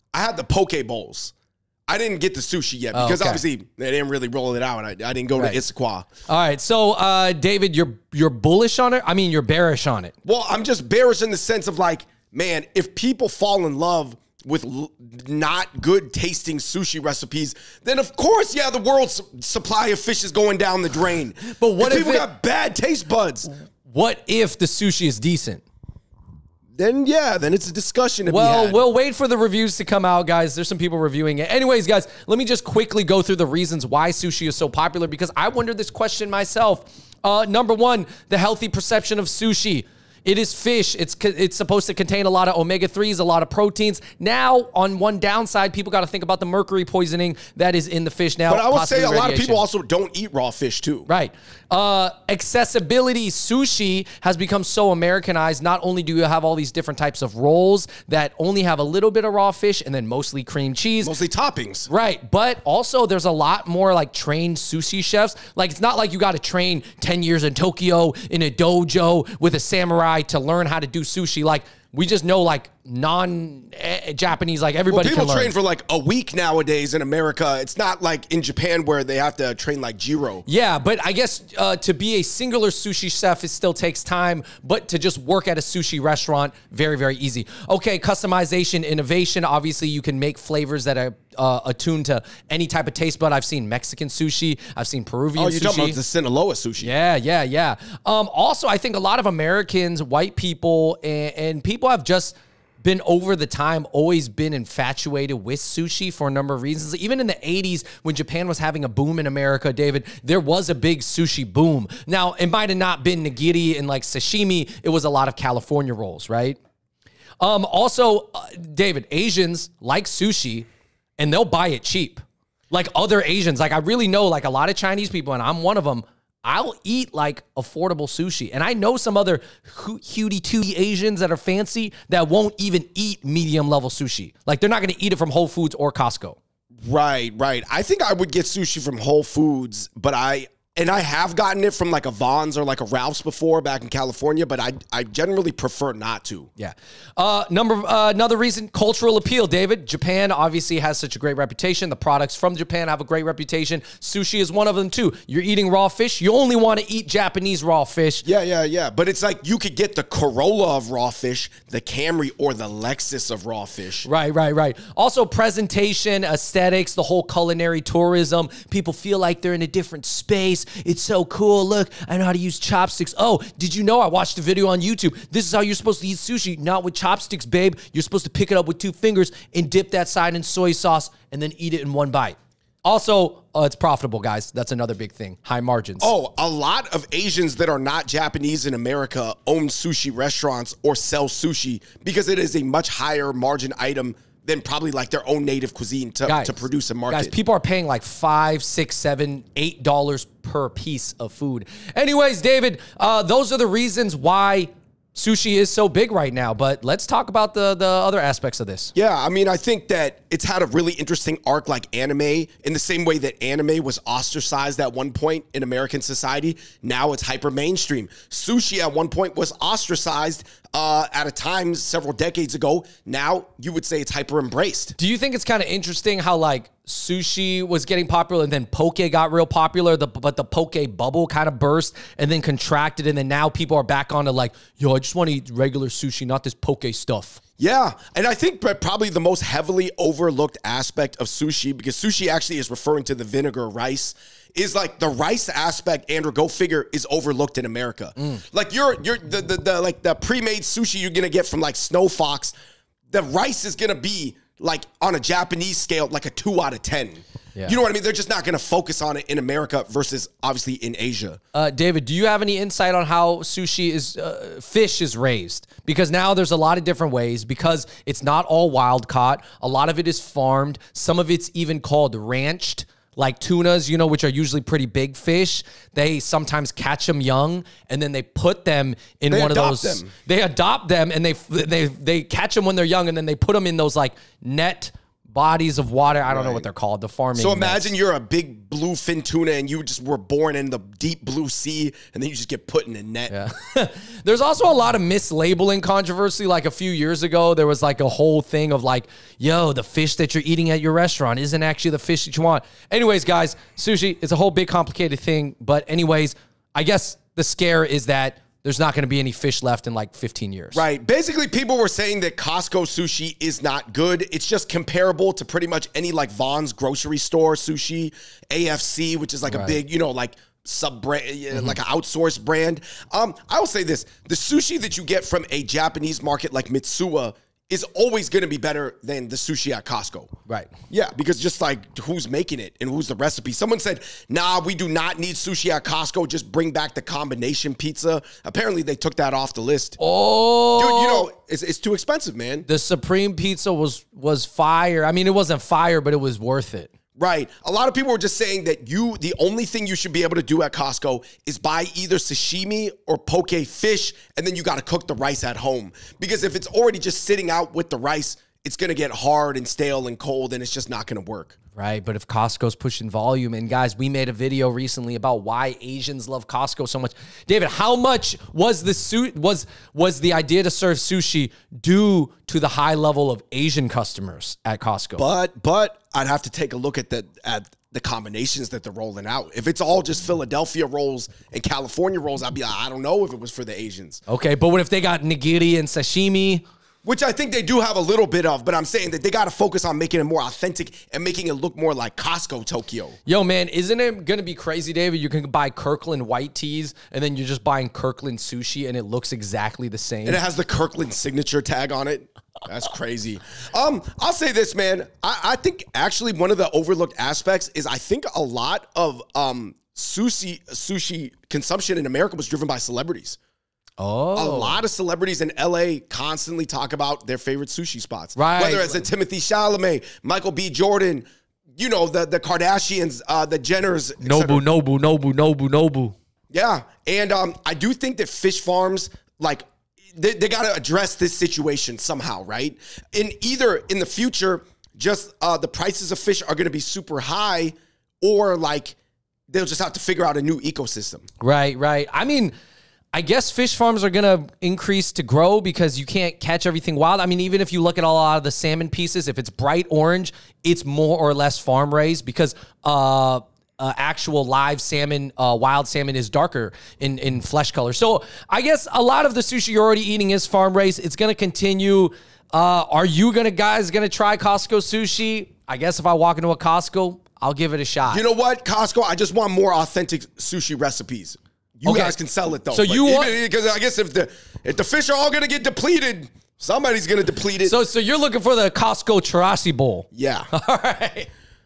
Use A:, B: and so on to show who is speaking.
A: I had the poke bowls. I didn't get the sushi yet because
B: okay.
A: obviously they didn't really roll it out. I, I didn't go
B: Right.
A: to Issaquah.
B: All right. So, uh, David, you're you're bullish on it. I mean, you're bearish on it.
A: Well, I'm just bearish in the sense of like, man, if people fall in love with l- not good tasting sushi recipes, then of course, yeah, the world's supply of fish is going down the drain.
B: But what if
A: people
B: it-
A: got bad taste buds?
B: What if the sushi is decent?
A: Then yeah, then it's a discussion
B: Well, we'll wait for the reviews to come out, guys. There's some people reviewing it. Anyways, guys, let me just quickly go through the reasons why sushi is so popular because I wondered this question myself. Uh, number one, the healthy perception of sushi. It is fish. It's it's supposed to contain a lot of omega threes, a lot of proteins. Now, on one downside, people got to think about the mercury poisoning that is in the fish now.
A: But I would say a lot of people also don't eat raw fish too.
B: Right. Uh, accessibility sushi has become so Americanized. Not only do you have all these different types of rolls that only have a little bit of raw fish and then mostly cream cheese.
A: Mostly toppings.
B: Right. But also, there's a lot more like trained sushi chefs. Like, it's not like you got to train 10 years in Tokyo in a dojo with a samurai to learn how to do sushi. Like, we just know like non eh, Japanese, like
A: Well,
B: everybody
A: people
B: can learn.
A: train for like a week nowadays in America. It's not like in Japan where they have to train like Jiro.
B: Yeah, but I guess uh, to be a singular sushi chef, it still takes time. But to just work at a sushi restaurant, very, very easy. Okay, customization, innovation. Obviously, you can make flavors that are uh, attuned to any type of taste bud. I've seen Mexican sushi. I've seen Peruvian sushi.
A: Oh, you're
B: sushi.
A: talking about the Sinaloa sushi.
B: Yeah, yeah, yeah. Um, also, I think a lot of Americans, white people, and, and people have just been over the time always been infatuated with sushi for a number of reasons. Even in the 80s, when Japan was having a boom in America, David, there was a big sushi boom. Now, it might have not been nigiri and like sashimi, it was a lot of California rolls, right? Um, also, uh, David, Asians like sushi and they'll buy it cheap. Like other Asians, like I really know like a lot of Chinese people, and I'm one of them. I'll eat like affordable sushi. And I know some other huty tooty Asians that are fancy that won't even eat medium level sushi. Like they're not going to eat it from Whole Foods or Costco.
A: Right, right. I think I would get sushi from Whole Foods, but I and I have gotten it from like a Vons or like a Ralph's before back in California, but I I generally prefer not to.
B: Yeah. Uh, number uh, another reason, cultural appeal. David, Japan obviously has such a great reputation. The products from Japan have a great reputation. Sushi is one of them too. You're eating raw fish. You only want to eat Japanese raw fish.
A: Yeah, yeah, yeah. But it's like you could get the Corolla of raw fish, the Camry, or the Lexus of raw fish.
B: Right, right, right. Also, presentation, aesthetics, the whole culinary tourism. People feel like they're in a different space. It's so cool. Look, I know how to use chopsticks. Oh, did you know I watched a video on YouTube? This is how you're supposed to eat sushi, not with chopsticks, babe. You're supposed to pick it up with two fingers and dip that side in soy sauce and then eat it in one bite. Also, uh, it's profitable, guys. That's another big thing. High margins.
A: Oh, a lot of Asians that are not Japanese in America own sushi restaurants or sell sushi because it is a much higher margin item than probably like their own native cuisine to,
B: Guys,
A: to produce and market.
B: Guys, people are paying like five, six, seven, eight dollars per piece of food. Anyways, David, uh, those are the reasons why sushi is so big right now. But let's talk about the the other aspects of this.
A: Yeah, I mean, I think that it's had a really interesting arc like anime in the same way that anime was ostracized at one point in American society. Now it's hyper mainstream. Sushi at one point was ostracized uh, at a time several decades ago. Now you would say it's hyper embraced.
B: Do you think it's kind of interesting how like sushi was getting popular and then poke got real popular, the, but the poke bubble kind of burst and then contracted, and then now people are back on to like, yo, I just want to eat regular sushi, not this poke stuff.
A: Yeah, and I think probably the most heavily overlooked aspect of sushi, because sushi actually is referring to the vinegar rice, is like the rice aspect. Andrew, go figure, is overlooked in America. Like you're you're the, the the like the pre-made sushi you're gonna get from like Snow Fox, the rice is gonna be like on a Japanese scale, like a two out of ten.
B: Yeah.
A: You know what I mean? They're just not going to focus on it in America versus obviously in Asia.
B: Uh, David, do you have any insight on how sushi is uh, fish is raised? Because now there's a lot of different ways. Because it's not all wild caught. A lot of it is farmed. Some of it's even called ranched like tunas, you know, which are usually pretty big fish. They sometimes catch them young and then they put them in
A: They
B: one of those.
A: them.
B: They adopt them and they they they catch them when they're young and then they put them in those like net bodies of water. I don't know what they're called. The farming.
A: So
B: nets.
A: imagine you're a big bluefin tuna and you just were born in the deep blue sea and then you just get put in a net.
B: Yeah. There's also a lot of mislabeling controversy. Like a few years ago, there was like a whole thing of like, yo, the fish that you're eating at your restaurant isn't actually the fish that you want. Anyways, guys, sushi is a whole big complicated thing. But, anyways, I guess the scare is that there's not going to be any fish left in like 15 years.
A: Right. Basically, people were saying that Costco sushi is not good. It's just comparable to pretty much any like Vons grocery store sushi, AFC, which is like a big, you know, like sub brand, like an outsourced brand. Um, I will say this: the sushi that you get from a Japanese market like Mitsuwa is always going to be better than the sushi at Costco.
B: Right.
A: Yeah, because just like who's making it and who's the recipe. Someone said, nah, we do not need sushi at Costco. Just bring back the combination pizza. Apparently, they took that off the list.
B: Oh,
A: Dude, you know, it's, it's too expensive, man.
B: the supreme pizza was was fire. I mean, it wasn't fire, but it was worth it.
A: Right. A lot of people were just saying that you, the only thing you should be able to do at Costco is buy either sashimi or poke fish, and then you got to cook the rice at home. Because if it's already just sitting out with the rice, it's going to get hard and stale and cold, and it's just not going to work.
B: Right, but if Costco's pushing volume, and guys, we made a video recently about why Asians love Costco so much. David, how much was the su- was was the idea to serve sushi due to the high level of Asian customers at Costco?
A: But but I'd have to take a look at the at the combinations that they're rolling out. If it's all just Philadelphia rolls and California rolls, I'd be like, I don't know if it was for the Asians.
B: okay, but what if they got nigiri and sashimi?
A: Which I think they do have a little bit of, but I'm saying that they got to focus on making it more authentic and making it look more like Costco Tokyo.
B: Yo, man, isn't it gonna be crazy, David? You can buy Kirkland white tees, and then you're just buying Kirkland sushi, and it looks exactly the same.
A: And it has the Kirkland signature tag on it. That's crazy. Um, I'll say this, man. I, I think actually one of the overlooked aspects is I think a lot of um sushi sushi consumption in America was driven by celebrities.
B: Oh,
A: A lot of celebrities in LA constantly talk about their favorite sushi spots.
B: Right.
A: Whether it's a Timothy Chalamet, Michael B. Jordan, you know, the, the Kardashians, uh, the Jenners.
B: Nobu, Nobu, Nobu, Nobu, Nobu.
A: Yeah. And um, I do think that fish farms, like, they, they got to address this situation somehow, right? In either in the future, just uh, the prices of fish are going to be super high, or like they'll just have to figure out a new ecosystem.
B: Right, right. I mean, I guess fish farms are gonna increase to grow because you can't catch everything wild. I mean, even if you look at a lot of the salmon pieces, if it's bright orange, it's more or less farm raised because uh, uh, actual live salmon, uh, wild salmon is darker in in flesh color. So I guess a lot of the sushi you're already eating is farm raised. It's gonna continue. Uh, are you gonna guys gonna try Costco sushi? I guess if I walk into a Costco, I'll give it a shot.
A: You know what, Costco? I just want more authentic sushi recipes. You
B: okay.
A: guys can sell it though.
B: So you
A: because I guess if the if the fish are all gonna get depleted, somebody's gonna deplete it.
B: So so you're looking for the Costco Chirashi bowl.
A: Yeah.
B: All right.